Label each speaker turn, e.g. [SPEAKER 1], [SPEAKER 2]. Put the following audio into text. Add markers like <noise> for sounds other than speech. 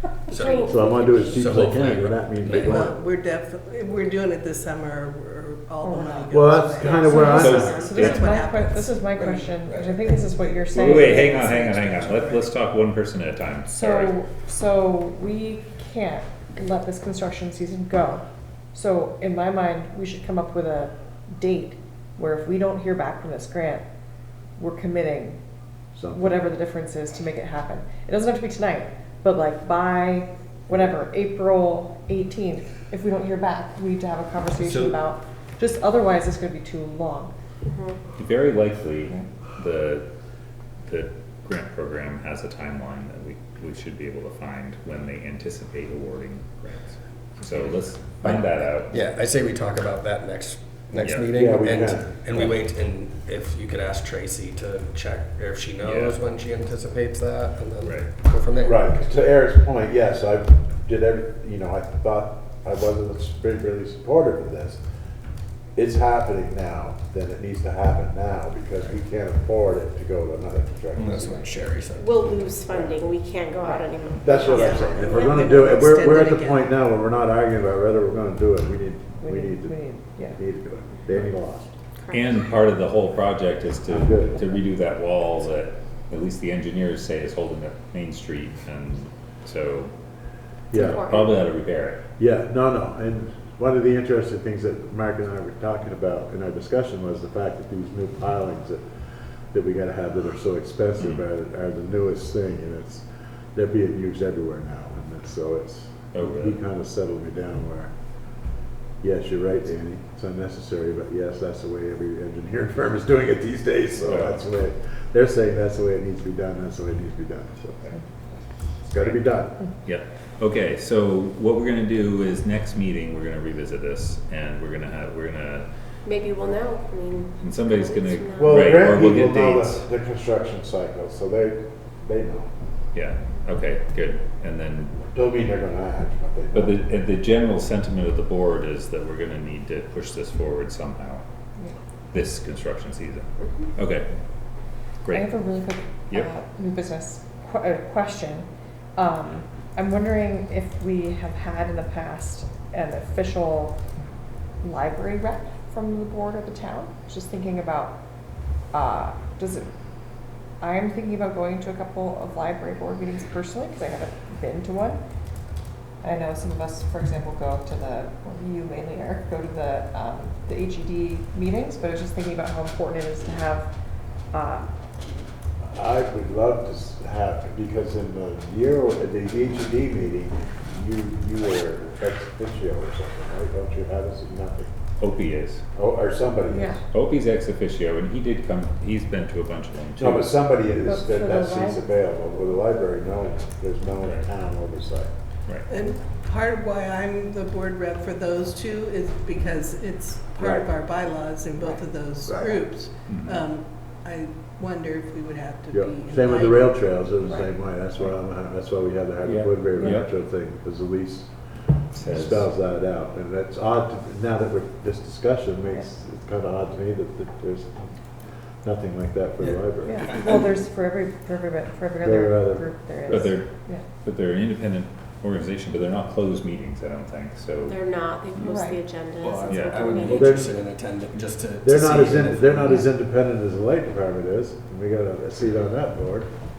[SPEAKER 1] So-
[SPEAKER 2] So I want to do it as cheap
[SPEAKER 1] So
[SPEAKER 2] as I
[SPEAKER 1] hopefully-
[SPEAKER 2] can, but that means.
[SPEAKER 1] Right.
[SPEAKER 3] Well, we're definitely, we're doing it this summer, or all the money goes.
[SPEAKER 2] Oh. Well, that's kind of where I'm.
[SPEAKER 4] So-
[SPEAKER 2] at.
[SPEAKER 5] So this
[SPEAKER 3] That's
[SPEAKER 5] is
[SPEAKER 3] what
[SPEAKER 5] my,
[SPEAKER 3] happens.
[SPEAKER 5] que- this is my
[SPEAKER 3] Right.
[SPEAKER 5] question, which I think this is what you're saying.
[SPEAKER 4] Wait, wait, hang on, hang on, hang on. Let, let's talk one person at a time. Sorry.
[SPEAKER 5] So, so we can't let this construction season go. So in my mind, we should come up with a date where if we don't hear back from this grant, we're committing
[SPEAKER 2] Something.
[SPEAKER 5] whatever the difference is to make it happen. It doesn't have to be tonight, but like by whatever, April eighteenth, if we don't hear back, we need to have a conversation
[SPEAKER 4] So-
[SPEAKER 5] about, just otherwise it's gonna be too long.
[SPEAKER 4] Very likely, the, the grant program has a timeline that we, we should be able to find when they anticipate awarding grants. So let's find that out.
[SPEAKER 1] Yeah, I say we talk about that next, next
[SPEAKER 4] Yeah.
[SPEAKER 1] meeting,
[SPEAKER 2] Yeah, we
[SPEAKER 1] and,
[SPEAKER 2] can.
[SPEAKER 1] and we wait, and if you could ask Tracy to check if she knows
[SPEAKER 4] Yeah.
[SPEAKER 1] when she anticipates that, and then
[SPEAKER 4] Right.
[SPEAKER 1] go from there.
[SPEAKER 2] Right, 'cause to Eric's point, yes, I did every, you know, I thought I wasn't really- really supportive of this. It's happening now, then it needs to happen now, because we can't afford it to go to another
[SPEAKER 1] And that's
[SPEAKER 2] contractor.
[SPEAKER 1] what Sherry said.
[SPEAKER 6] We'll lose funding, we can't go out anymore.
[SPEAKER 2] That's what I'm
[SPEAKER 3] Yeah.
[SPEAKER 2] saying, if we're gonna do it, we're,
[SPEAKER 3] Extend
[SPEAKER 2] we're
[SPEAKER 3] it
[SPEAKER 2] at the
[SPEAKER 3] again.
[SPEAKER 2] point now where we're not arguing about whether we're gonna do it, we need, we need to,
[SPEAKER 5] We need, yeah.
[SPEAKER 2] need to do it. Danny lost.
[SPEAKER 4] And part of the whole project is to,
[SPEAKER 2] Good.
[SPEAKER 4] to redo that wall that, at least the engineers say is holding up Main Street, and so
[SPEAKER 2] Yeah,
[SPEAKER 6] important.
[SPEAKER 4] probably ought to repair it.
[SPEAKER 2] yeah, no, no, and one of the interesting things that Mark and I were talking about in our discussion was the fact that these new pilings that, that we gotta have that are so expensive are, are the newest thing, and it's, they're being used everywhere now, and it's- so it's,
[SPEAKER 4] Oh,
[SPEAKER 2] he
[SPEAKER 4] really?
[SPEAKER 2] kinda settled me down where, yes, you're right, Danny, it's unnecessary, but yes, that's the way every engineering <laughs> firm is doing it these days, so
[SPEAKER 4] Yeah.
[SPEAKER 2] that's the way, they're saying that's the way it needs to be done, that's the way it needs to be done, so. It's gotta be done.
[SPEAKER 4] Yep. Okay, so what we're gonna do is next meeting, we're gonna revisit this and we're gonna have, we're gonna,
[SPEAKER 6] Maybe we'll know, I mean.
[SPEAKER 4] and somebody's gonna.
[SPEAKER 2] Well, the
[SPEAKER 4] right, or
[SPEAKER 2] grant
[SPEAKER 4] we'll
[SPEAKER 2] people
[SPEAKER 4] get
[SPEAKER 2] know
[SPEAKER 4] dates.
[SPEAKER 2] the, the construction cycle, so they, they know.
[SPEAKER 4] Yeah, okay, good. And then,
[SPEAKER 2] Don't mean they're gonna act, but they know.
[SPEAKER 4] but the, and the general sentiment of the board is that we're gonna need to push this forward somehow, this construction season. Okay,
[SPEAKER 5] Mm-hmm. I
[SPEAKER 4] great.
[SPEAKER 5] have a really quick
[SPEAKER 4] Yep.
[SPEAKER 5] uh, new business qu- uh, question. Um, I'm wondering if we have had in the past an official library rep from the board of the town? Just thinking about, uh, does it, I am thinking about going to a couple of library board meetings personally, because I haven't been to one. I know some of us, for example, go to the, well, you mainly, Eric, go to the, um, the HED meetings, but I was just thinking about how important it is to have, uh,
[SPEAKER 2] I would love to s- have, because in the year, at the HED meeting, you, you were ex officio or something, right? Don't you have us in nothing?
[SPEAKER 4] Opie is.
[SPEAKER 2] Oh, or somebody is.
[SPEAKER 5] Yeah.
[SPEAKER 4] Opie's ex officio and he did come, he's been to a bunch of them too.
[SPEAKER 2] No, but somebody
[SPEAKER 5] But
[SPEAKER 2] is,
[SPEAKER 5] for
[SPEAKER 2] that,
[SPEAKER 5] the
[SPEAKER 2] that seat's
[SPEAKER 5] lib-
[SPEAKER 2] available. With the library, no, there's no town oversight.
[SPEAKER 4] Right.
[SPEAKER 3] And part of why I'm the board rep for those two is because it's part of
[SPEAKER 2] Right.
[SPEAKER 3] our bylaws in both of those
[SPEAKER 2] Right.
[SPEAKER 3] groups.
[SPEAKER 4] Mhm.
[SPEAKER 3] Um, I wonder if we would have to be.
[SPEAKER 2] Yeah, same with the
[SPEAKER 3] invited.
[SPEAKER 2] rail trails, it was the same way, that's why, I'm- that's why we had the
[SPEAKER 4] Yeah.
[SPEAKER 2] Hardwick Woodbury
[SPEAKER 4] Yeah.
[SPEAKER 2] rail trail thing, because the lease
[SPEAKER 4] Says-
[SPEAKER 2] spells that out, and that's odd, to- now that we're, this discussion makes, it's kind of odd to me that, that there's nothing like that for the
[SPEAKER 1] Yeah.
[SPEAKER 2] library.
[SPEAKER 5] Yeah, well, there's for every, for every, for every
[SPEAKER 2] There are
[SPEAKER 5] other
[SPEAKER 2] other-
[SPEAKER 5] group there
[SPEAKER 4] But
[SPEAKER 5] is.
[SPEAKER 4] they're,
[SPEAKER 5] Yeah,
[SPEAKER 4] but they're an independent organization, but they're not closed meetings, I don't think, so.
[SPEAKER 6] They're not, they post the
[SPEAKER 5] Right.
[SPEAKER 1] Well,
[SPEAKER 6] agendas.
[SPEAKER 1] I
[SPEAKER 6] it's
[SPEAKER 1] would-
[SPEAKER 4] Yeah.
[SPEAKER 1] I
[SPEAKER 2] They're-
[SPEAKER 6] open
[SPEAKER 1] would be
[SPEAKER 6] meeting.
[SPEAKER 1] interested in attending, just to. to
[SPEAKER 2] They're not
[SPEAKER 1] see
[SPEAKER 2] as,
[SPEAKER 1] even
[SPEAKER 2] in-
[SPEAKER 1] if-
[SPEAKER 2] they're not as independent as the light department is, and we got a seat on that board.